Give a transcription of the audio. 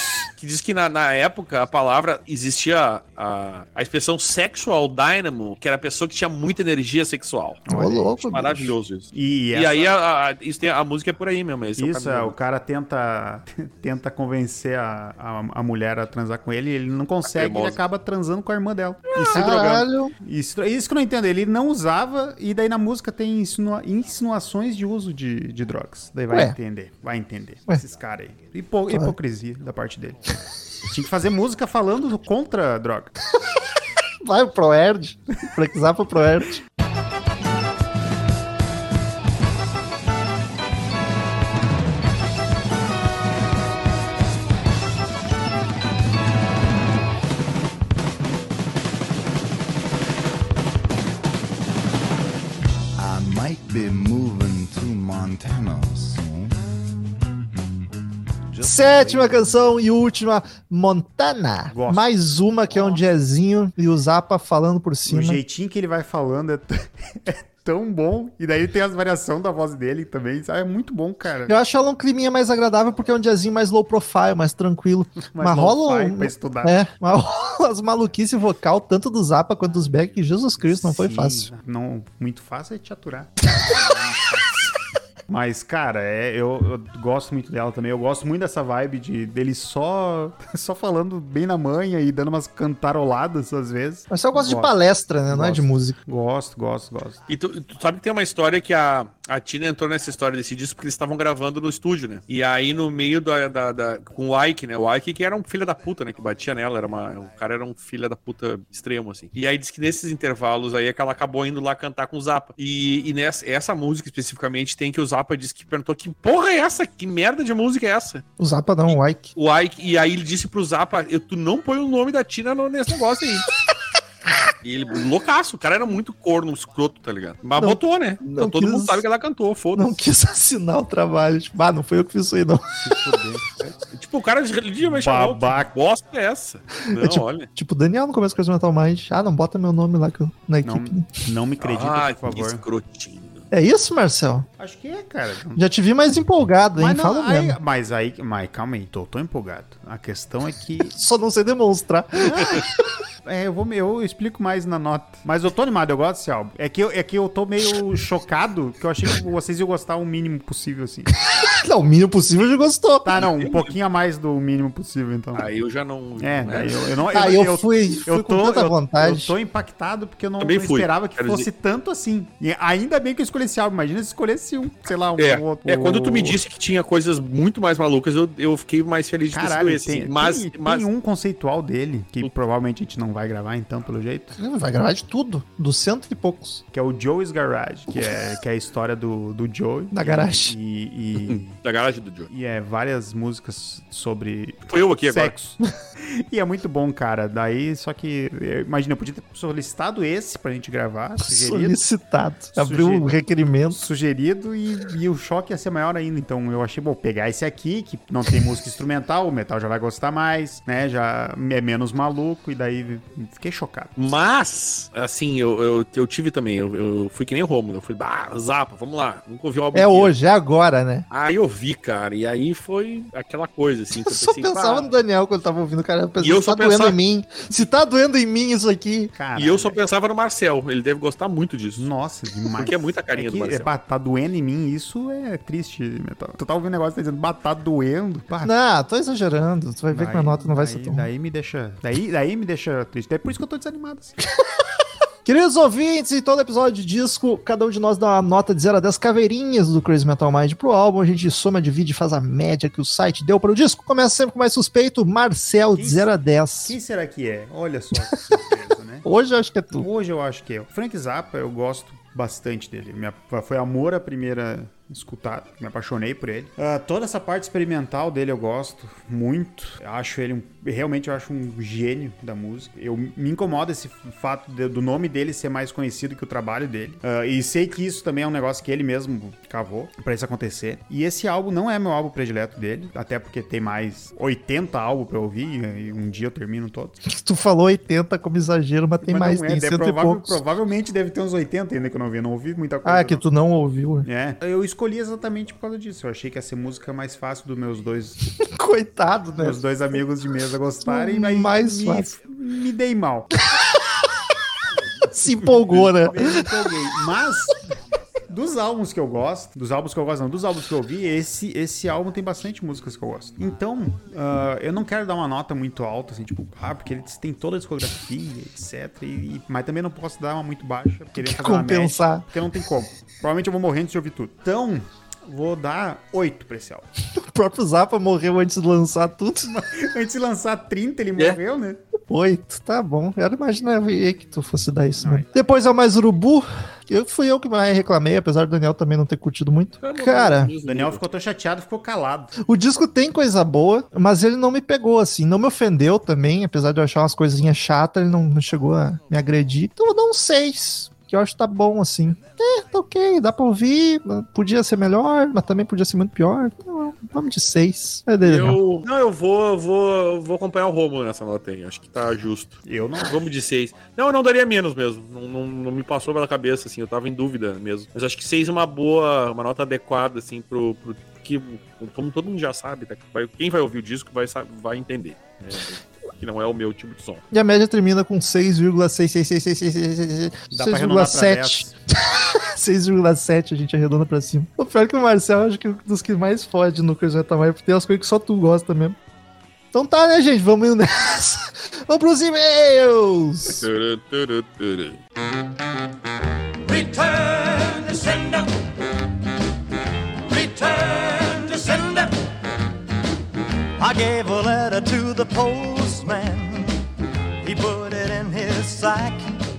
que diz que na, na época a palavra existia a, a expressão sexual dynamo, que era a pessoa que tinha muita energia sexual. Ô, louco, bicho. Maravilhoso isso. E, E essa- aí a, a- isso tem- a música é por aí mesmo. Esse Isso, é, caminho. o cara tenta, tenta convencer a, a, a mulher a transar com ele, ele não consegue, ele cremosa. acaba transando com a irmã dela. E se drogando. Caralho. Isso, isso que eu não entendo, ele não usava, e daí na música tem insinua- insinuações de uso de, de drogas. Daí vai Ué. entender, vai entender. Ué. Esses caras aí. Hipo- hipocrisia da parte dele. Tinha que fazer música falando contra a droga. Vai pro Proerd. Precisar pro Proerd. I might be moving to Montana soon. Sétima canção e última, Montana. Gosto. Mais uma que é um jazzinho e o Zapa falando por O cima. jeitinho que ele vai falando é, t- é tão bom. E daí tem as variações da voz dele também. sabe? É muito bom, cara. Eu acho ela um climinha mais agradável porque é um jazzinho mais low profile, mais tranquilo. Mas Mas rola lo-fi um- pra estudar. É, mas rola as maluquices vocal, tanto do Zapa quanto dos Beck. Jesus Cristo, não foi Sim, ah, fácil. Não, muito fácil é te aturar. Mas, cara, é, eu, eu gosto muito dela também. Eu gosto muito dessa vibe de dele só, só falando bem na manha e dando umas cantaroladas às vezes. Mas só gosto de Gosto. palestra, né? Não é de Gosto. música. Gosto, gosto, gosto. E tu, tu sabe que tem uma história que a, a Tina entrou nessa história desse disco porque eles estavam gravando no estúdio, né? E aí no meio da, da, da- com o Ike, né? O Ike que era um filho da puta, né? Que batia nela, era uma, o cara era um filho da puta extremo, assim. E aí diz que nesses intervalos aí é que ela acabou indo lá cantar com o Zappa. E, e nessa essa música especificamente tem que o Zappa disse que perguntou que porra é essa? Que merda de música é essa? O Zapa não, o Ike. O Ike, e aí ele disse pro Zappa, eu, tu não põe o nome da Tina no- nesse negócio aí. E ele, loucaço, o cara era muito corno, escroto, tá ligado? Mas Não- botou, né? não Então todo quis- mundo sabe que ela cantou, Não foda-se. quis assinar o trabalho. Tipo, ah, não foi eu que fiz isso aí, não. Tipo, o cara religiosamente Babaca. Que bosta é essa? Não, É tipo- olha. Tipo, Daniel no começo do Crazy Metal Mind. Ah, não, bota meu nome lá que eu- na Não, equipe. não me acredita, ah, por que favor. escrotinho. É isso, Marcel? Acho que é, cara. Já te vi mais empolgado, hein? Mas, não, Fala aí, mesmo. mas aí, mas calma aí, tô, tô empolgado. A questão é que Só não sei demonstrar. É, eu, vou, me- eu explico mais na nota. Mas eu tô animado, eu gosto desse álbum. É que eu, é que eu tô meio chocado, que eu achei que vocês iam gostar o mínimo possível, assim. Não, o mínimo possível já gostou. Tá, não, um pouquinho a mais do mínimo possível, então. Aí eu já não. É, né? daí eu, eu não. Ah, eu fui- fui com tanta eu, vontade. Eu tô impactado porque eu não, Também não fui, esperava que quero fosse dizer. tanto assim. E ainda bem que eu escolhi esse álbum. Imagina se escolhesse um, sei lá, um É, outro. é, quando tu me disse que tinha coisas muito mais malucas, eu, eu fiquei mais feliz de ter Caralho, sido esse. tem, assim. mas, tem, mas tem um conceitual dele, que provavelmente a gente não vai gravar então, pelo jeito, Vai gravar de tudo, dos cento e poucos. que é o Joey's Garage, que é, que é a história do, do Joey. Da garagem. E, da garagem do Joe. e, e é várias músicas sobre Foi eu aqui agora. sexo. e é muito bom, cara. Daí, só que, eu- imagina, eu podia ter solicitado esse pra gente gravar, sugerido. Solicitado. Abriu um Sugerido. requerimento. sugerido e, e o choque ia ser maior ainda. Então eu achei, bom, pegar esse aqui, que não tem música instrumental, o metal já vai gostar mais, né? Já é menos maluco, e daí fiquei chocado. Mas, assim, eu, eu, eu tive também. Eu, eu fui que nem o Romulo. Eu fui, bah, zapa, vamos lá. Nunca ouvi o álbum É inteiro. hoje, é agora, né? Aí eu vi, cara. E aí foi aquela coisa, assim. que Eu só pensava "Bah". no Daniel quando tava ouvindo o cara. Eu pensava, E eu se só tá doendo pensava- em mim. Se tá doendo em mim isso aqui. Cara, E eu só pensava no Marcel. Ele deve gostar muito disso. Nossa, demais. Porque é muita carinha é que, do Marcel. é, bah, tá doendo em mim, isso é triste, metal. Tu tá ouvindo um negócio tá dizendo, bah, tá doendo. Bah, Não, tô exagerando. Tu vai ver que minha nota não vai daí, ser tão. ruim. Daí me deixa. Daí, daí me deixa triste. É por isso que eu tô desanimado. Assim. Queridos ouvintes, em todo episódio de disco, cada um de nós dá uma nota de 0 a 10 caveirinhas do Crazy Metal Mind pro álbum. A gente soma, divide e faz a média que o site deu para o disco. Começa sempre com o mais suspeito, Marcel, de Quem- 0 a 10. Quem será que é? Olha só que surpresa, né? Hoje eu acho que é tu. Hoje eu acho que é. Frank Zappa, eu gosto bastante dele. Minha- foi amor a primeira escutada. Me apaixonei por ele. Ah, toda essa parte experimental dele eu gosto muito. Eu acho ele um, realmente eu acho um gênio da música. Eu me incomoda esse fato de- do nome dele ser mais conhecido que o trabalho dele. Ah, e sei que isso também é um negócio que ele mesmo cavou pra isso acontecer. E esse álbum não é meu álbum predileto dele, até porque tem mais 80 álbuns pra ouvir e um dia eu termino todos. Tu falou 80 como exagero, mas tem Mas mais, não é, tem deve- cento e provável- poucos. Provavelmente deve ter uns 80 ainda que eu não vi, não ouvi muita coisa. Ah, que não. tu não ouviu. É. Eu escolhi exatamente por causa disso. Eu achei que ia ser música mais fácil dos meus É. dois, Coitado, né? meus dois amigos de mesa gostarem, mas Mais me, fácil. me dei mal. Se empolgou, né? Eu me empolguei. Mas dos álbuns que eu gosto, dos álbuns que eu gosto, não, dos álbuns que eu ouvi, esse, esse álbum tem bastante músicas que eu gosto. Então, ah, eu não quero dar uma nota muito alta, assim, tipo, ah, porque ele tem toda a discografia, etc. e- mas também não posso dar uma muito baixa, porque Que compensar. porque não tem como. Provavelmente eu vou morrendo se eu ouvir tudo. Então, vou dar 8 pra esse álbum. O próprio Zappa morreu antes de lançar tudo. né? Antes de lançar 30, ele É. morreu, né? Oito, tá bom. Eu não imaginava que tu fosse dar isso mesmo. Depois é o mais urubu. Eu fui eu que mais reclamei, apesar do Daniel também não ter curtido muito. Cara, O Daniel ficou tão chateado, ficou calado. o disco tem coisa boa, mas ele não me pegou assim, não me ofendeu também, apesar de eu achar umas coisinhas chatas, ele não, não chegou a me agredir. Então eu dou um seis, que eu acho que tá bom assim. É, tá ok, dá pra ouvir, mas podia ser melhor, mas também podia ser muito pior. Então, vamos de seis. É dele, Daniel. Eu, não, eu vou, eu vou, eu vou acompanhar o Romulo nessa nota aí. Acho que tá justo. Eu não. Vamos de seis. Não, eu não daria menos mesmo. Não, não, não me passou pela cabeça, assim. Eu tava em dúvida mesmo. Mas acho que seis é uma boa, uma nota adequada, assim, pro. pro que, como todo mundo já sabe, tá? Vai- quem vai ouvir o disco vai, sa- vai entender. né? Que não é o meu tipo de som. E a média termina com 6,6666666. Dá pra arredondar pra 6,7. 6,7 a gente arredonda pra cima. O pior é que o Marcel, acho que é um dos que mais fode no Crazy Metal Mind, porque tem umas coisas que só tu gosta mesmo. Então tá, né, gente? Vamos indo nessa. Vamos pros e-mails! Turu, turu, turu. Return to sender. Return to sender. I gave a letter to the postman. He put it in his sack.